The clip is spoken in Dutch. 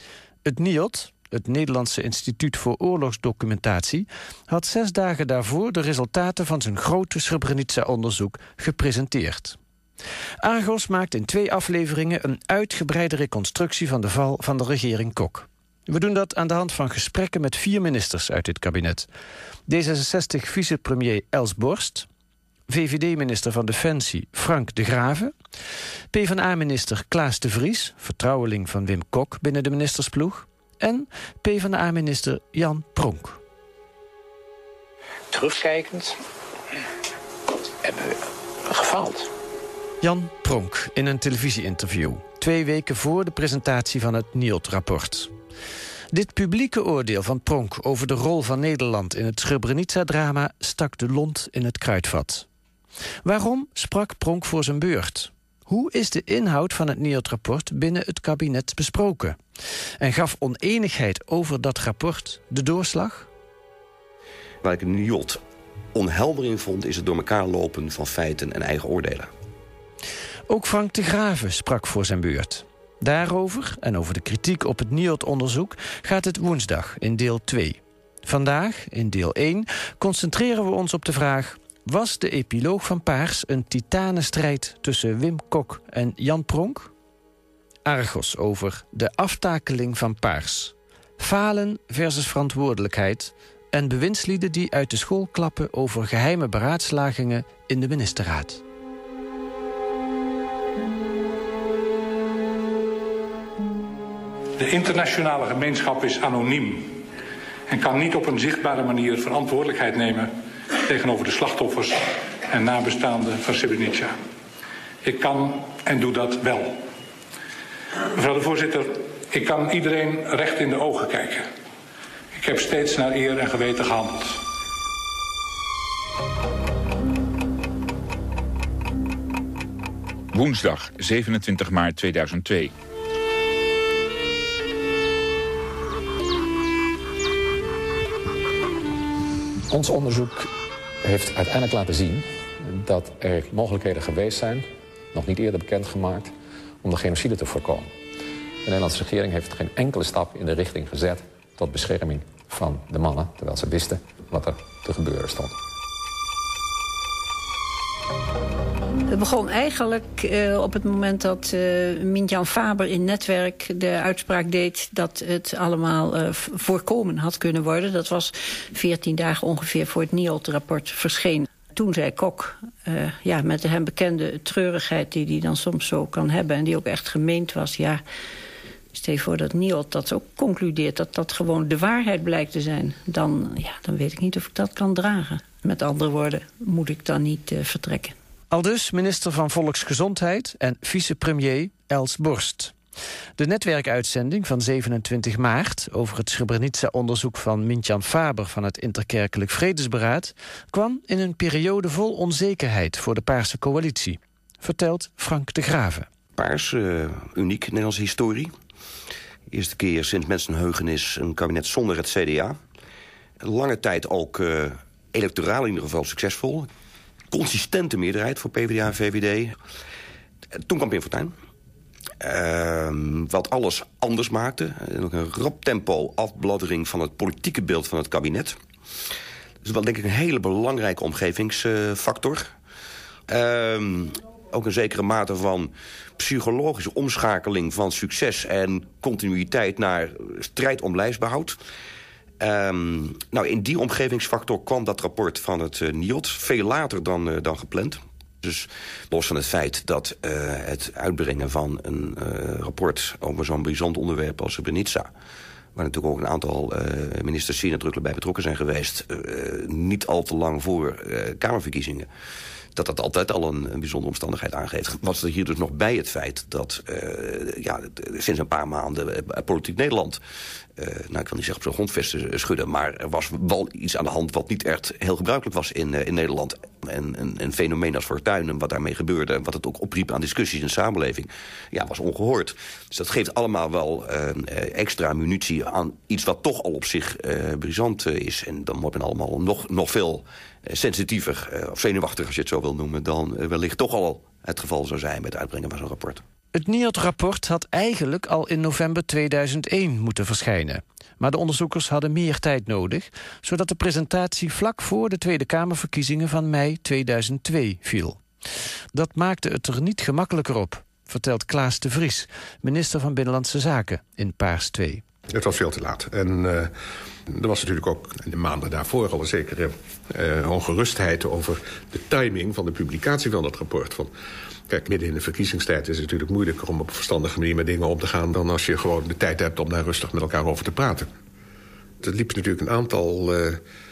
Het NIOT, het Nederlandse Instituut voor Oorlogsdocumentatie... had zes dagen daarvoor de resultaten van zijn grote Srebrenica-onderzoek gepresenteerd. Argos maakt in twee afleveringen een uitgebreide reconstructie van de val van de regering Kok. We doen dat aan de hand van gesprekken met vier ministers uit dit kabinet. D66-vicepremier Els Borst, VVD-minister van Defensie Frank de Graven... PvdA-minister Klaas de Vries, vertrouweling van Wim Kok binnen de ministersploeg... en PvdA-minister Jan Pronk. Terugkijkend hebben we gefaald. Jan Pronk in een televisieinterview. Twee weken voor de presentatie van het NIOT-rapport. Dit publieke oordeel van Pronk over de rol van Nederland... in het Srebrenica-drama stak de lont in het kruidvat. Waarom sprak Pronk voor zijn beurt? Hoe is de inhoud van het NIOT-rapport binnen het kabinet besproken? En gaf oneenigheid over dat rapport de doorslag? Waar ik een NIOT onheldering vond... is het door elkaar lopen van feiten en eigen oordelen. Ook Frank de Graven sprak voor zijn beurt. Daarover en over de kritiek op het NIOT-onderzoek gaat het woensdag in deel 2. Vandaag, in deel 1, concentreren we ons op de vraag... was de epiloog van Paars een titanenstrijd tussen Wim Kok en Jan Pronk? Argos over de aftakeling van Paars. Falen versus verantwoordelijkheid... en bewindslieden die uit de school klappen over geheime beraadslagingen in de ministerraad. De internationale gemeenschap is anoniem en kan niet op een zichtbare manier verantwoordelijkheid nemen tegenover de slachtoffers en nabestaanden van Srebrenica. Ik kan en doe dat wel. Mevrouw de voorzitter, ik kan iedereen recht in de ogen kijken. Ik heb steeds naar eer en geweten gehandeld. Woensdag 27 maart 2002. Ons onderzoek heeft uiteindelijk laten zien dat er mogelijkheden geweest zijn, nog niet eerder bekendgemaakt, om de genocide te voorkomen. De Nederlandse regering heeft geen enkele stap in de richting gezet tot bescherming van de mannen, terwijl ze wisten wat er te gebeuren stond. Het begon eigenlijk uh, op het moment dat uh, Mintjan Faber in Netwerk de uitspraak deed... dat het allemaal uh, voorkomen had kunnen worden. Dat was 14 dagen ongeveer voor het NIOT-rapport verscheen. Toen zei Kok, ja, met de hem bekende treurigheid die hij dan soms zo kan hebben... en die ook echt gemeend was, ja... Stel je voor dat NIOT dat ook concludeert... dat dat gewoon de waarheid blijkt te zijn. Dan, ja, dan weet ik niet of ik dat kan dragen. Met andere woorden, moet ik dan niet vertrekken. Aldus minister van Volksgezondheid en vicepremier Els Borst. De netwerkuitzending van 27 maart over het Srebrenica-onderzoek van Mintjan Faber van het Interkerkelijk Vredesberaad kwam in een periode vol onzekerheid voor de Paarse coalitie, vertelt Frank de Graven. Paars, uh, uniek Nederlandse historie. Eerste keer sinds mensenheugenis een kabinet zonder het CDA. Lange tijd ook uh, electoraal in ieder geval succesvol consistente meerderheid voor PvdA en VVD. Toen kwam Pim Fortuyn. Uh, wat alles anders maakte. Ook een rap tempo afbladdering van het politieke beeld van het kabinet. Dus wel denk ik een hele belangrijke omgevingsfactor. Uh, ook een zekere mate van psychologische omschakeling van succes en continuïteit naar strijd om lijstbehoud. Um, nou, in die omgevingsfactor kwam dat rapport van het uh, NIOT veel later dan, uh, dan gepland. Dus los van het feit dat uh, het uitbrengen van een rapport... over zo'n bijzonder onderwerp als Srebrenica... waar natuurlijk ook een aantal ministers zeer nadrukkelijk bij betrokken zijn geweest... niet al te lang voor Kamerverkiezingen dat dat altijd al een, bijzondere omstandigheid aangeeft. Was er hier dus nog bij het feit dat uh, ja, sinds een paar maanden uh, Politiek Nederland uh, nou, ik wil niet zeggen op zijn grondvesten schudden... maar er was wel iets aan de hand wat niet echt heel gebruikelijk was in, in Nederland. En een, een fenomeen als Fortuyn en wat daarmee gebeurde... en wat het ook opriep aan discussies in de samenleving... ja, was ongehoord. Dus dat geeft allemaal wel extra munitie aan iets wat toch al op zich brisant is. En dan wordt men allemaal nog, nog veel sensitiever, of zenuwachtiger als je het zo wil noemen... dan wellicht toch al het geval zou zijn met het uitbrengen van zo'n rapport. Het NIOD-rapport had eigenlijk al in november 2001 moeten verschijnen. Maar de onderzoekers hadden meer tijd nodig... zodat de presentatie vlak voor de Tweede Kamerverkiezingen van mei 2002 viel. Dat maakte het er niet gemakkelijker op, vertelt Klaas de Vries... minister van Binnenlandse Zaken in Paars 2. Het was veel te laat. En uh, er was natuurlijk ook in de maanden daarvoor al een zekere uh, ongerustheid... over de timing van de publicatie van dat rapport. Van, Kijk, midden in de verkiezingstijd is het natuurlijk moeilijker... om op een verstandige manier met dingen om te gaan... dan als je gewoon de tijd hebt om daar rustig met elkaar over te praten. Er liep natuurlijk een aantal uh,